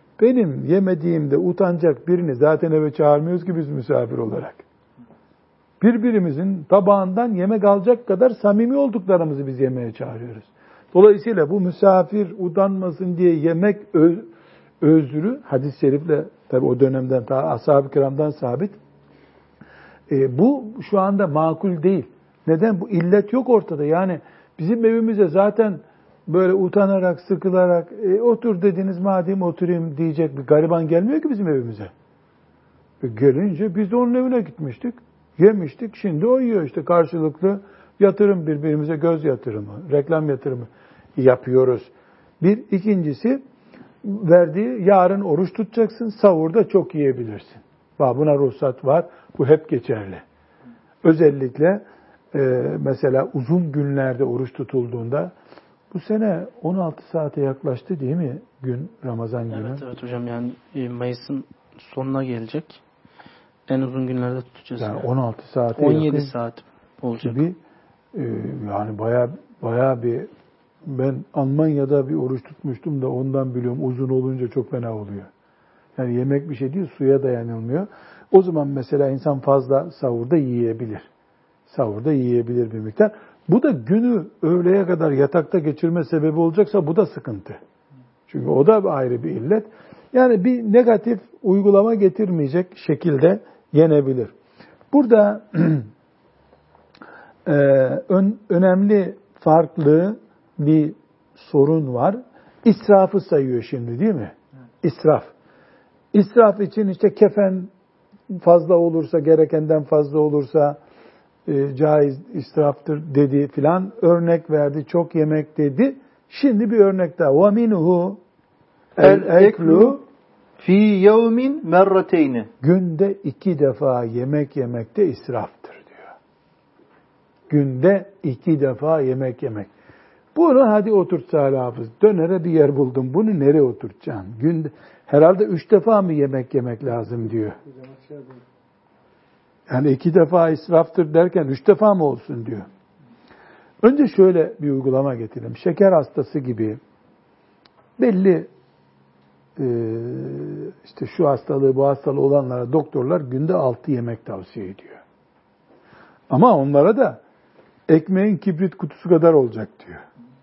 Benim yemediğimde utanacak birini zaten eve çağırmıyoruz ki biz misafir olarak. Birbirimizin tabağından yemek alacak kadar samimi olduklarımızı biz yemeye çağırıyoruz. Dolayısıyla bu misafir utanmasın diye yemek öz, özrü hadis-i şerifle tabi o dönemden ta ashab-ı kiramdan sabit. E, bu şu anda makul değil. Neden? Bu illet yok ortada. Yani bizim evimize zaten böyle utanarak, sıkılarak e, otur dediniz madem oturayım diyecek bir gariban gelmiyor ki bizim evimize. E, gelince biz de onun evine gitmiştik. Yemiştik. Şimdi o yiyor işte karşılıklı yatırım birbirimize göz yatırımı, reklam yatırımı yapıyoruz. Bir. ikincisi verdiği yarın oruç tutacaksın, savurda çok yiyebilirsin. Buna ruhsat var. Bu hep geçerli. Özellikle e, mesela uzun günlerde oruç tutulduğunda bu sene 16 saate yaklaştı değil mi gün Ramazan günü? Evet evet hocam yani e, Mayıs'ın sonuna gelecek. En uzun günlerde tutacağız. Yani, yani. 16 saate 17 yakın saat olacak. Gibi, e, yani baya baya bir ben Almanya'da bir oruç tutmuştum da ondan biliyorum uzun olunca çok fena oluyor. Yani yemek bir şey değil suya dayanılmıyor. O zaman mesela insan fazla savurda yiyebilir. Savurda yiyebilir bir miktar. Bu da günü öğleye kadar yatakta geçirme sebebi olacaksa bu da sıkıntı. Çünkü o da ayrı bir illet. Yani bir negatif uygulama getirmeyecek şekilde yenebilir. Burada e, ön, önemli farklı bir sorun var. İsrafı sayıyor şimdi değil mi? İsraf. İsraf için işte kefen fazla olursa, gerekenden fazla olursa e, caiz israftır dedi filan. Örnek verdi, çok yemek dedi. Şimdi bir örnek daha. وَمِنْهُ el-eklu fi yevmin merrateyni. Günde iki defa yemek yemekte israftır diyor. Günde iki defa yemek yemek. Bunu hadi oturt Salih Hafız. Dönere bir yer buldum. Bunu nereye oturtacaksın? Günde, herhalde üç defa mı yemek yemek lazım diyor. Yani iki defa israftır derken üç defa mı olsun diyor. Önce şöyle bir uygulama getirelim. Şeker hastası gibi belli e, işte şu hastalığı bu hastalığı olanlara doktorlar günde altı yemek tavsiye ediyor. Ama onlara da ekmeğin kibrit kutusu kadar olacak diyor.